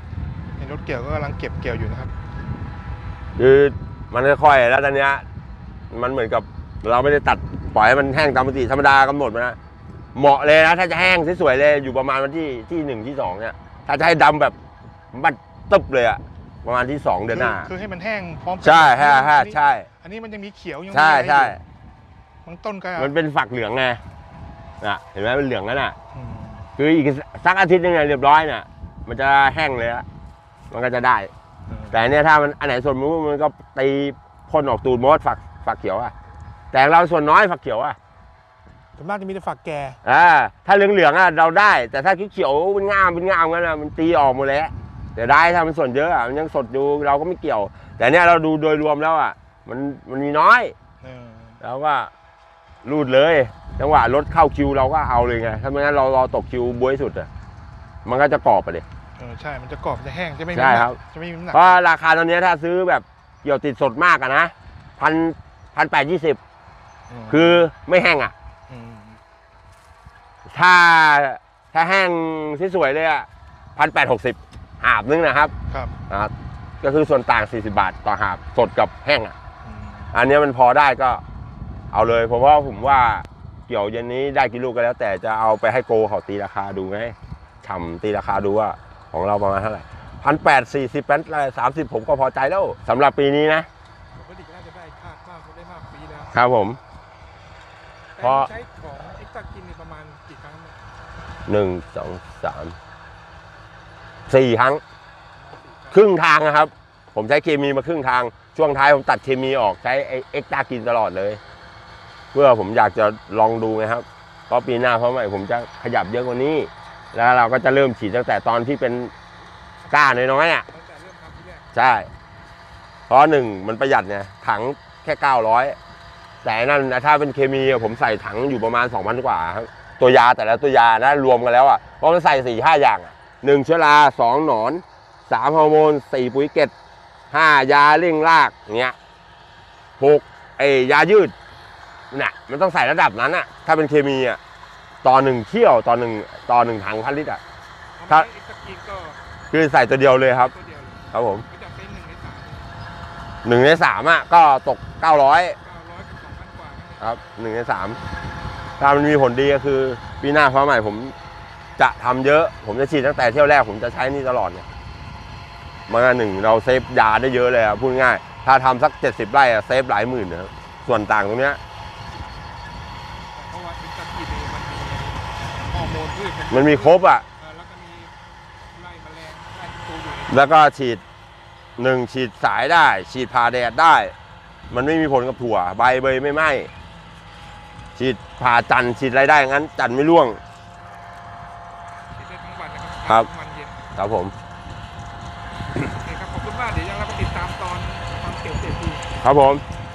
เห็นรถเกี่ยวก็กำลังเก็บเกี่ยวอยู่นะครับ คือมันค่อยๆแล้วตอนเนี้ยมันเหมือนกับเราไม่ได้ตัดปล่อยให้มันแห้งตามปกติธรรมดากำหนดมานะ เหมาะเลยนะถ้าจะแห้งสวยๆเลยอยู่ประมาณวันที่ที่หนึ่งที่สองเนี่ย ถ้าจะให้ดำแบบบัดตึบเลยอะประมาณที่สองเดือนหน้า คือคือให้มันแห้งพร้อมกันใช่ใช่อันใช่นี้ใช่อันนี้มันยังมีเขียวยังมีใช่อะไรอยู่ใช่บางต้นก็มันเป็นฝักเหลืองไงน่ะเห็นไหมมันเหลืองแล้วน่ะ อืมคืออีกสักอาทิตย์หนึงเนี่ยเรียบร้อยน่ะ มันจะแห้งเลยละมันก็จะได้เออแต่เนี่ยถ้ามันอันไหนส่วนมุ้มันก็ตีพ่นออกตูดมดฝักฝักเขียวอะแต่เราส่วนน้อยฝักเขียวอะ ส่วนมากจะมีแต่ฝักแก่อ่าถ้าเหลืองๆอะเราได้ แต่ถ้าเขียวๆเป็นงามเป็นงามกันอะมันตีออกหมดแล้วแต่ได้ถ้ามันส่วนเยอะอะมันยังสดอยู่เราก็ไม่เกี่ยว แต่เนี่ยเราดูโดยรวมแล้วอะ มันมันมีน้อยเออแล้วก็รูดเลยจังหวะรถเข้าคิวเราก็เอาเลยไงถ้าไม่งั้นเรารอตกคิวบวยสุดอะมันก็จะกรอบไปเลย เออใช่ มันจะกรอบจะแห้งจะไม่มีใช่น้ำหนักครับ จะไม่มีน้ำหนักเพราะราคาตอนเนี้ยถ้าซื้อแบบเกี่ยวติดสดมากอะนะพันพันแปดยี่สิบมคือไม่แห้งอะม ถ้าถ้าแห้งสวยๆเลยอะพันแปดหกสิบหาบนึงนะครับครับอ่าก็คือส่วนต่าง 40 บาทต่อหาบสดกับแห้งอะ อืมอันเนี้ยมันพอได้ก็เอาเลยเพราะว่าผมว่าเกี่ยวเย็นนี้ได้กี่ลูกก็แล้ว แต่จะเอาไปให้โกเขาตีราคาดูไงฉ่ำตีราคาดูว่าของเราประมาณเท่าไหร่พันแปดสี่สิบแปดสามสิบผมก็พอใจแล้วสำหรับปีนี้นะ ปกติก็น่าจะได้คาดมากได้มากปีแล้ว ครับผมแต่ เพราะใช้ของเอ็กตากินนี่ประมาณกี่ครั้งเนี่ยหนึ่งสองสามสี่ครั้ง ครึ่งทางนะครับ ผมใช้เคมีมาครึ่งทาง ช่วงท้ายผมตัดเคมีออกใช้ไอ้เอ็กตากินตลอดเลย เพื่อผมอยากจะลองดูไงครับเพราะปีหน้าเพราะใหม่ผมจะขยับเยอะกว่านี้ แล้วเราก็จะเริ่มฉีดตั้งแต่ตอนที่เป็นก้าน้อยๆอะตั้งแต่เริ่มทำที่แรกใช่ เพราะหนึ่งมันประหยัดไงถังแค่เก้าร้อย แต่นั่นนะถ้าเป็นเคมีอะผมใส่ถังอยู่ประมาณสองพันกว่าครับตัวยาแต่ละตัวยานะรวมกันแล้วอะเพราะมันใส่สี่ห้าอย่างอะหนึ่งเชื้อราสองหนอนสามฮอร์โมนสี่ปุ๋ยเกล็ดห้ายาเร่งรากเงี้ยหกไอยายืดน่ะมันต้องใส่ระดับนั้นอะถ้าเป็นเคมีอะต่อหนึ่งเที่ยวต่อหนึ่งต่อหนึ่งถังพันลิตรอะเอาครัมาบเอ็กตากินก็คือใส่ตัวเดียวเลยครับ ตัวเดียวเลยครับผม ก็จะเป็นหนึ่งในสามหนึ่งในสามอะก็ตกเก้าร้อยเก้า ครับหนึ่งในสามถ้ามันมีผลดีก็คือปีหน้าฟ้าใหม่ผมจะทำเยอะ ผมจะฉีดตั้งแต่เที่ยวแรกผมจะใช้นี่ตลอดเนี่ยมันก็หนึ่งเราเซฟยาได้เยอะเลยอะพูดง่าย ถ้าทำสัก70ไร่อะเซฟหลายหมื่นนะครับส่วนต่างตรงเนี้ยเพราะว่าอินทรีย์เนี่ยมันมีฮอร์โมนพืชมันมีครบอะเออแล้วก็มีไล่แมลงไล่ตัวอยู่ในแล้วก็ฉีดหนึ่งฉีดสายได้ ฉีดผ่าแดดได้ มันไม่มีผลกับถั่ว ใบเบยไม่ไหม้ ฉีดผ่าจันทร์ฉีดอะไรได้งั้น จันทร์ไม่ร่วง ฉีดได้ทั้งวันนะคครัรับมันเย็นครับผมโอเคครับขอบคุณมากเดี๋ยวยังเราไปติดตามตอนตอนเกี่ยวเสร็จดีครับผม